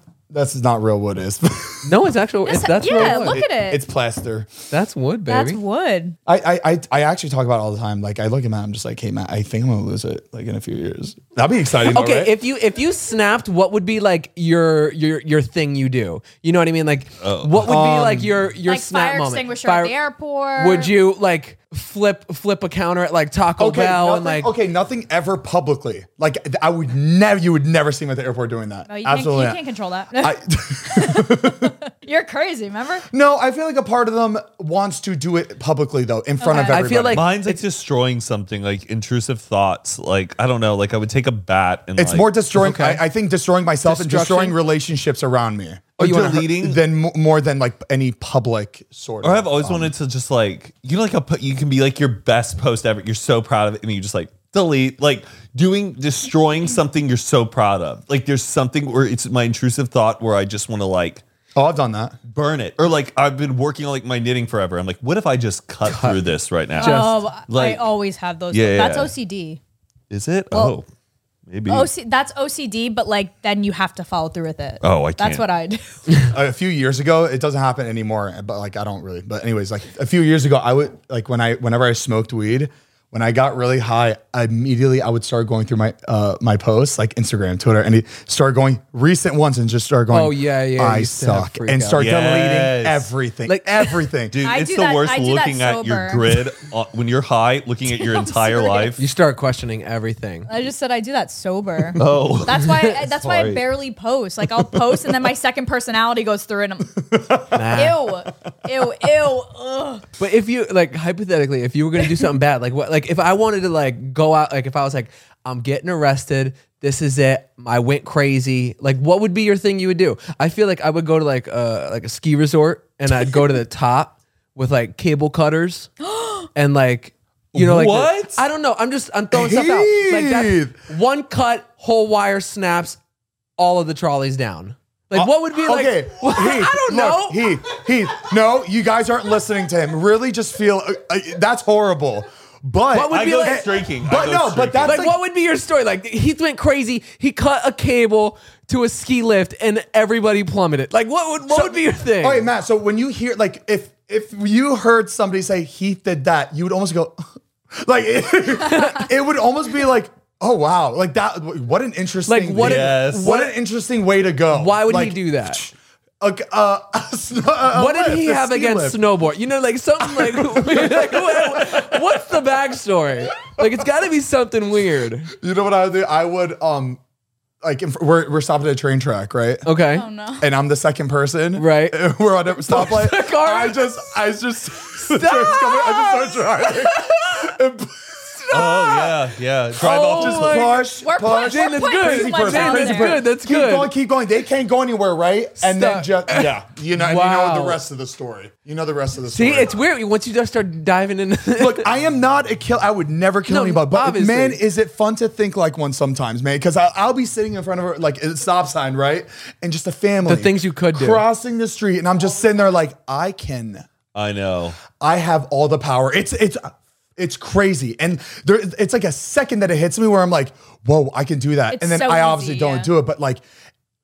That's not real wood. Is no, it's actual. It's, that's yeah, real wood. look at it. It's plaster. That's wood, That's baby. wood. I, I I I actually talk about it all the time. Like I look at Matt, I'm just like, hey Matt, I think I'm gonna lose it like in a few years. That'd be exciting. okay, though, right? if you if you snapped, what would be like your your your thing you do? You know what I mean? Like, Oh. what would be like your your Like snap fire moment? extinguisher Fire- at the airport. Would you like flip flip a counter at like Taco okay, Bell nothing, and like? okay, nothing ever publicly. Like th- I would never, you would never see me at the airport doing that. No, Oh, you Absolutely. can't. You can't control that. not. I- You're crazy. Remember? no, I feel like a part of them wants to do it publicly though, in front of Okay. I everybody. feel like- Mine's like destroying something, like intrusive thoughts. Like I don't know. Like I would take a bat and it's like, more destroying. Okay. I, I think destroying myself and Destruction? destroying relationships around me. Or you wanna hurt- than mo- more than like any public sort. Oh, Or of, I've always um, wanted to just like you know, like a po- you can be like your best post ever. You're so proud of it, and you just like delete, like doing destroying something you're so proud of. Like there's something where it's my intrusive thought where I just want to like Oh, I've done that. burn it, or like I've been working on like my knitting forever. I'm like, what if I just cut, through this right now? oh, like- I always have those. Yeah, that's yeah. OCD. Is it? oh, maybe. OC, that's OCD, but like then you have to follow through with it. Oh, I That's can't. what I do. a few years ago it doesn't happen anymore but like i don't really but anyways like a few years ago i would like when i whenever i smoked weed when i got really high I immediately i would start going through my uh my posts like instagram twitter and it start going recent ones and just start going Oh, yeah, yeah, you i used to have suck freak and out. start Yes. deleting everything Like- like everything Dude, I it's do the that- worst I do that looking at your sober. grid uh, when you're high, looking at your entire life. You start questioning everything. I just said I do that sober. Oh, That's why. I, that's why I Sorry. barely post. Like I'll post, and then my second personality goes through, and I'm Nah. ew, ew, ew. Ugh. But if you like hypothetically, if you were gonna do something bad, like what, like if I wanted to like go out, like if I was like, I'm getting arrested, this is it, I went crazy. Like, what would be your thing you would do? I feel like I would go to like a like a ski resort and I'd go to the top with like cable cutters and like. You know, like the- What? I don't know. I'm just I'm throwing stuff out. Like that's one cut, whole wire snaps, all of the trolleys down. Like what would be like? Uh, okay Heath, I don't know. look, Heath, Heath, no you guys aren't listening to him really just feel uh, uh, that's horrible but eh, What would I be go like- streaking. I But go no, but streaking. that's like, like- what would be your story? Like Heath went crazy. He cut a cable to a ski lift, and everybody plummeted. Like what would what would be your thing? All right, Matt. So when you hear like if if you heard somebody say Heath did that, you would almost go like it, it would almost be like oh wow like that what an interesting Like, what an- Yes. what an interesting way to go. Why would Like, he do that? A, uh, a sno- a- a What did lift, he a have ski against lift. snowboard? You know, like something like, like, what- what's the backstory? Like it's got to be something weird. You know what I would do? I would um like if we're we're stopped at a train track, right? Okay. Oh, And I'm the second person, Right. We're on a stoplight. the car. I just, I just, the train's coming, I just start driving. And- oh yeah, yeah. Drive off Oh just Just my- push, We're push. pushing- Jane, that's What good. crazy person. Jane, that's Crazy good. That's keep going, good. keep going. They can't go anywhere, right? And then Stuck. just yeah, you know, and you know Wow. the rest of the story. You know the rest of the See, story. it's weird once you just start diving in. Look, I am not a kill. I would never kill No, anybody. But obviously. man, is it fun to think like one sometimes, man? Because I'll be sitting in front of her like a stop sign, right? And just a family. The things you could do. Crossing the street, and I'm just sitting there like I can. I know. I have all the power. It's it's it's crazy, and there it's like a second that it hits me where I'm like, whoa, I can do that, It's and then so I obviously easy, don't yeah. do it, but like